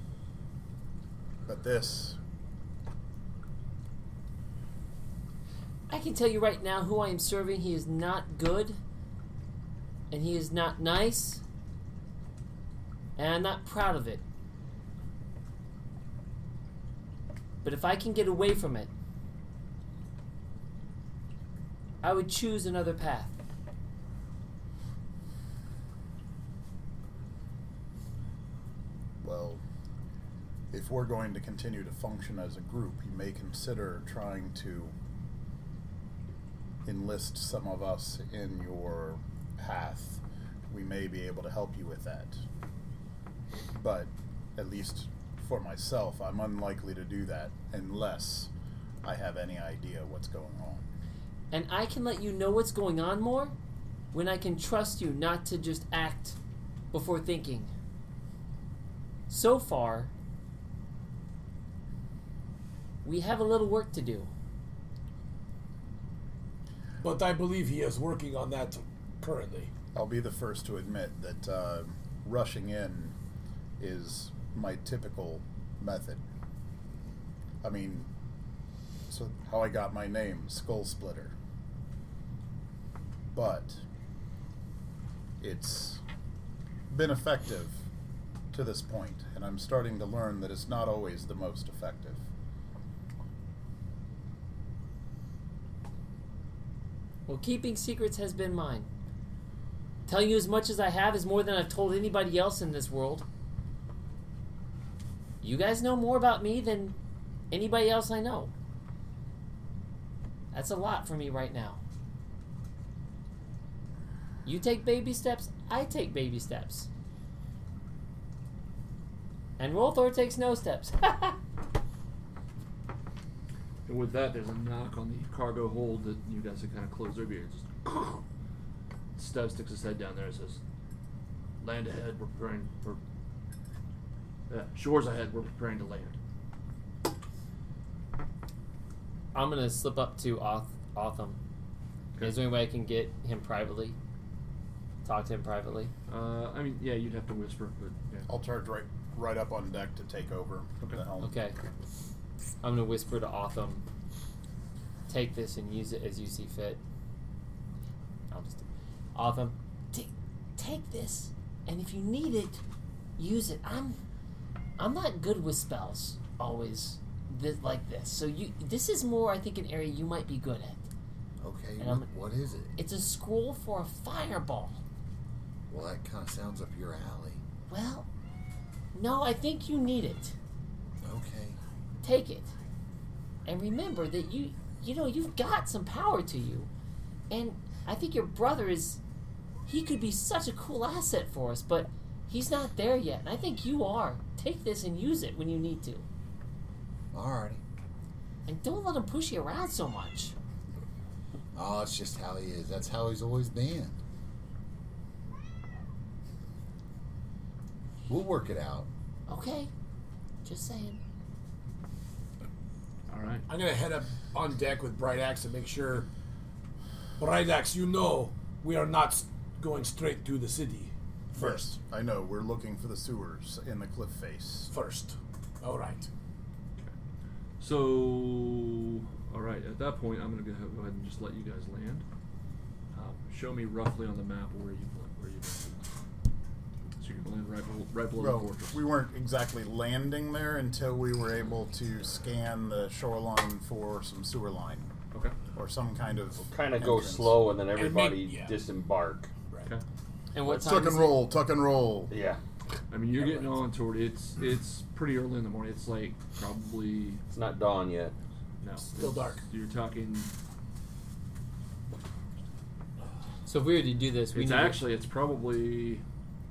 But this, I can tell you right now who I am serving. He is not good, and he is not nice, and I'm not proud of it. But if I can get away from it, I would choose another path. well, if we're going to continue to function as a group, you may consider trying to enlist some of us in your path. We may be able to help you with that. But at least for myself, I'm unlikely to do that unless I have any idea what's going on. And I can let you know what's going on more when I can trust you not to just act before thinking. So far, we have a little work to do. But I believe he is working on that currently. I'll be the first to admit that uh, rushing in is my typical method. I mean, so how I got my name, Skull Splitter. But it's been effective to this point, and I'm starting to learn that it's not always the most effective. Well, keeping secrets has been mine. Telling you as much as I have is more than I've told anybody else in this world. You guys know more about me than anybody else I know. That's a lot for me right now. You take baby steps, I take baby steps. And Rolthor takes no steps. And with that, there's a knock on the cargo hold that you guys can kind of close their beards. Stubb sticks his head down there and says, "Land ahead. We're preparing. We're, uh, shores ahead. We're preparing to land." I'm gonna slip up to Oth- Otham. Is there any way I can get him privately? Talk to him privately. Uh, I mean, yeah, you'd have to whisper, but yeah. I'll charge right right up on deck to take over the Okay. helm. Okay. I'm gonna whisper to Otham. Take this and use it as you see fit. I'll just. Otham, take take this, and if you need it, use it. I'm I'm not good with spells always this, like this. So you this is more I think an area you might be good at. Okay, And I'm- what, what is it? It's a scroll for a fireball. Well, that kind of sounds up your alley. Well, no, I think you need it. Okay. take it and remember that you you know you've got some power to you and i think your brother is he could be such a cool asset for us but he's not there yet and i think you are take this and use it when you need to Alrighty. and don't let him push you around so much Oh, it's just how he is. That's how he's always been. We'll work it out. okay just saying All right. I'm gonna head up on deck with Bright Axe and make sure. Bright Axe, you know we are not s- going straight to the city First, I know we're looking for the sewers in the cliff face. first. All right. So, all right. At that point, I'm gonna go ahead- go ahead and just let you guys land. Um, show me roughly on the map where you where you. So you're gonna land right, below- right below Well, the fortress. we weren't exactly landing there until we were able to scan the shoreline for some sewer line okay. or some kind of Kind of go entrance. slow and then make- everybody yeah. disembark. Right. Okay. and what Tuck time and is it? roll, tuck and roll. Yeah. I mean, you're getting on toward it's it's pretty early in the morning. It's like probably It's not dawn yet. no, Still it's- dark. You're talking. so if we were to do this we it's need actually it's probably